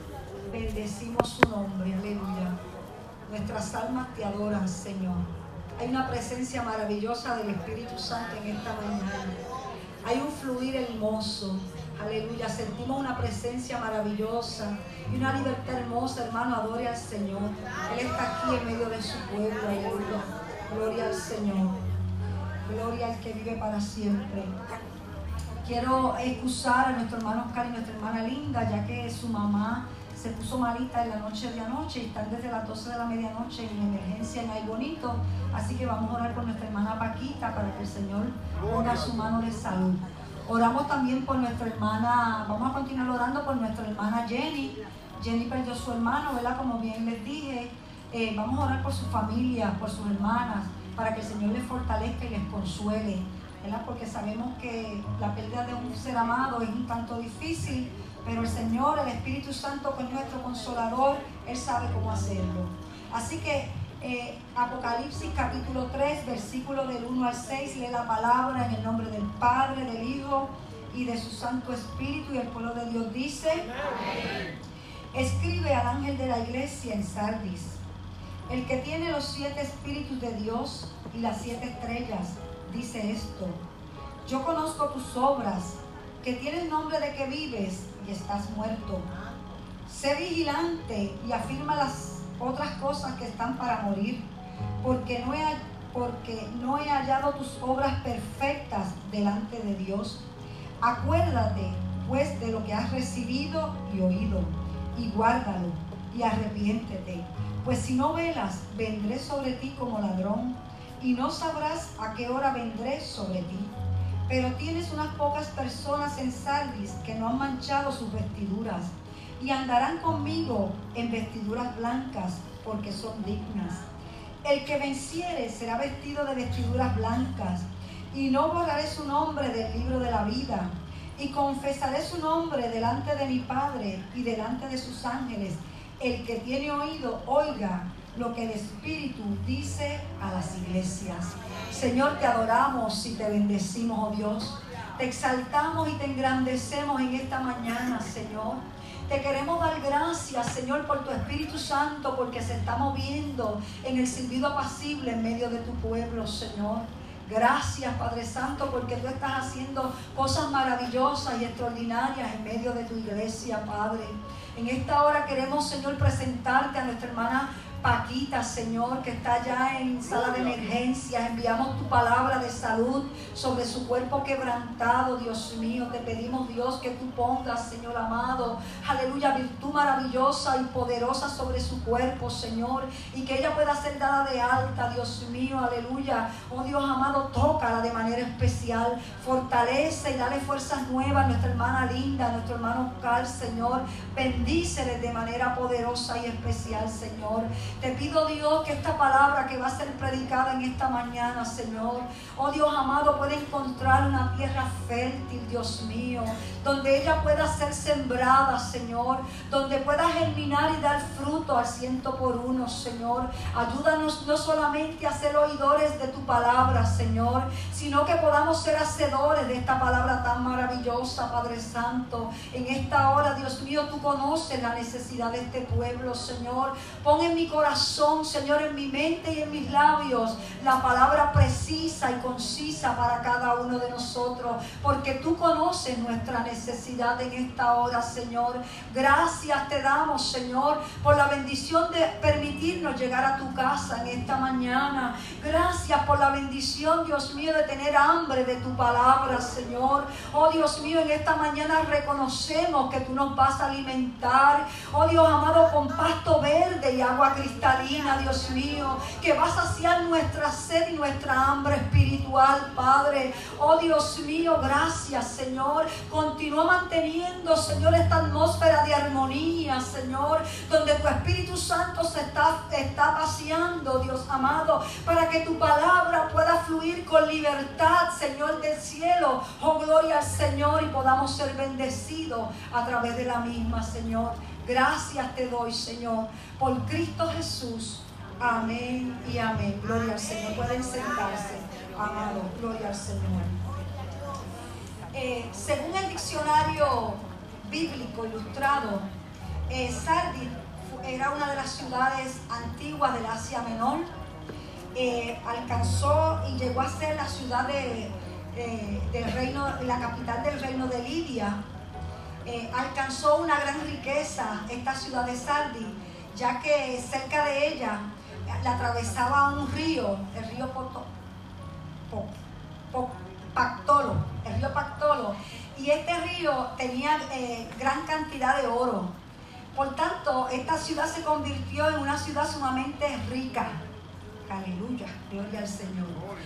Bendecimos su nombre, aleluya. Nuestras almas te adoran, Señor. Hay una presencia maravillosa del Espíritu Santo en esta mañana. Hay un fluir hermoso. Aleluya. Sentimos una presencia maravillosa y una libertad hermosa, hermano. Adore al Señor. Él está aquí en medio de su pueblo. Aleluya. Gloria al Señor. Gloria al que vive para siempre. Quiero excusar a nuestro hermano Oscar y nuestra hermana Linda, ya que su mamá se puso malita en la noche de anoche y están desde las 12 de la medianoche en emergencia en Ay Bonito. Así que vamos a orar por nuestra hermana Paquita para que el Señor ponga su mano de salud. Oramos también por nuestra hermana, vamos a continuar orando por nuestra hermana Jenny. Jenny perdió su hermano, ¿verdad? Como bien les dije. Eh, vamos a orar por su familia, por sus hermanas, para que el Señor les fortalezca y les consuele. Porque sabemos que la pérdida de un ser amado es un tanto difícil, pero el Señor, el Espíritu Santo, que es nuestro consolador, Él sabe cómo hacerlo. Así que eh, Apocalipsis capítulo 3, versículo del 1 al 6, lee la palabra en el nombre del Padre, del Hijo y de su Santo Espíritu y el pueblo de Dios dice, escribe al ángel de la iglesia en Sardis, el que tiene los siete espíritus de Dios y las siete estrellas, dice esto, yo conozco tus obras, que tienes nombre de que vives y estás muerto. Sé vigilante y afirma las otras cosas que están para morir, porque no he, porque no he hallado tus obras perfectas delante de Dios. Acuérdate, pues, de lo que has recibido y oído, y guárdalo, y arrepiéntete. Pues si no velas, vendré sobre ti como ladrón, y no sabrás a qué hora vendré sobre ti. Pero tienes unas pocas personas en Sardis que no han manchado sus vestiduras y andarán conmigo en vestiduras blancas porque son dignas. El que venciere será vestido de vestiduras blancas y no borraré su nombre del libro de la vida y confesaré su nombre delante de mi Padre y delante de sus ángeles. El que tiene oído, oiga lo que el Espíritu dice a las iglesias. Señor, te adoramos y te bendecimos, oh Dios. Te exaltamos y te engrandecemos en esta mañana, Señor. Te queremos dar gracias, Señor, por tu Espíritu Santo, porque se está moviendo en el silbido apacible en medio de tu pueblo, Señor. Gracias, Padre Santo, porque tú estás haciendo cosas maravillosas y extraordinarias en medio de tu iglesia, Padre. En esta hora queremos, Señor, presentarte a nuestra hermana Paquita, Señor, que está ya en sala de emergencia. Enviamos tu palabra de salud sobre su cuerpo quebrantado, Dios mío. Te pedimos, Dios, que tú pongas, Señor amado, aleluya, virtud maravillosa y poderosa sobre su cuerpo, Señor. Y que ella pueda ser dada de alta, Dios mío, aleluya. Oh Dios amado, tócala de manera especial. Fortalece y dale fuerzas nuevas a nuestra hermana linda, a nuestro hermano Oscar, Señor. Bendíceles de manera poderosa y especial, Señor. Te pido, Dios, que esta palabra que va a ser predicada en esta mañana, Señor, oh Dios amado, pueda encontrar una tierra fértil, Dios mío, donde ella pueda ser sembrada, Señor, donde pueda germinar y dar fruto al ciento por uno, Señor. Ayúdanos no solamente a ser oidores de tu palabra, Señor, sino que podamos ser hacedores de esta palabra tan maravillosa, Padre Santo. En esta hora, Dios mío, tú conoces la necesidad de este pueblo, Señor. Pon en mi corazón, Señor, en mi mente y en mis labios, la palabra precisa y concisa para cada uno de nosotros, porque tú conoces nuestra necesidad en esta hora, Señor. Gracias te damos, Señor, por la bendición de permitirnos llegar a tu casa en esta mañana. Gracias por la bendición, Dios mío, de tener hambre de tu palabra, Señor. Oh Dios mío, en esta mañana reconocemos que tú nos vas a alimentar. Oh Dios amado, con pasto verde y agua cristalina, Dios mío, que va a saciar nuestra sed y nuestra hambre espiritual, Padre. Oh Dios mío, gracias, Señor. Continúa manteniendo, Señor, esta atmósfera de armonía, Señor, donde tu Espíritu Santo se está, está paseando, Dios amado, para que tu palabra pueda fluir con libertad, Señor del cielo. Oh, gloria al Señor y podamos ser bendecidos a través de la misma, Señor. Gracias te doy, Señor, por Cristo Jesús. Amén y amén. Gloria al Señor. Pueden sentarse, amado. Gloria al Señor. Eh, según el diccionario bíblico ilustrado, eh, Sardis era una de las ciudades antiguas del Asia Menor. Eh, alcanzó y llegó a ser la ciudad de, eh, del reino, la capital del reino de Lidia. Alcanzó una gran riqueza esta ciudad de Sardis, ya que cerca de ella la atravesaba un río, el río Pactolo, el río Pactolo, y este río tenía eh, gran cantidad de oro. Por tanto, esta ciudad se convirtió en una ciudad sumamente rica. Aleluya, gloria al Señor.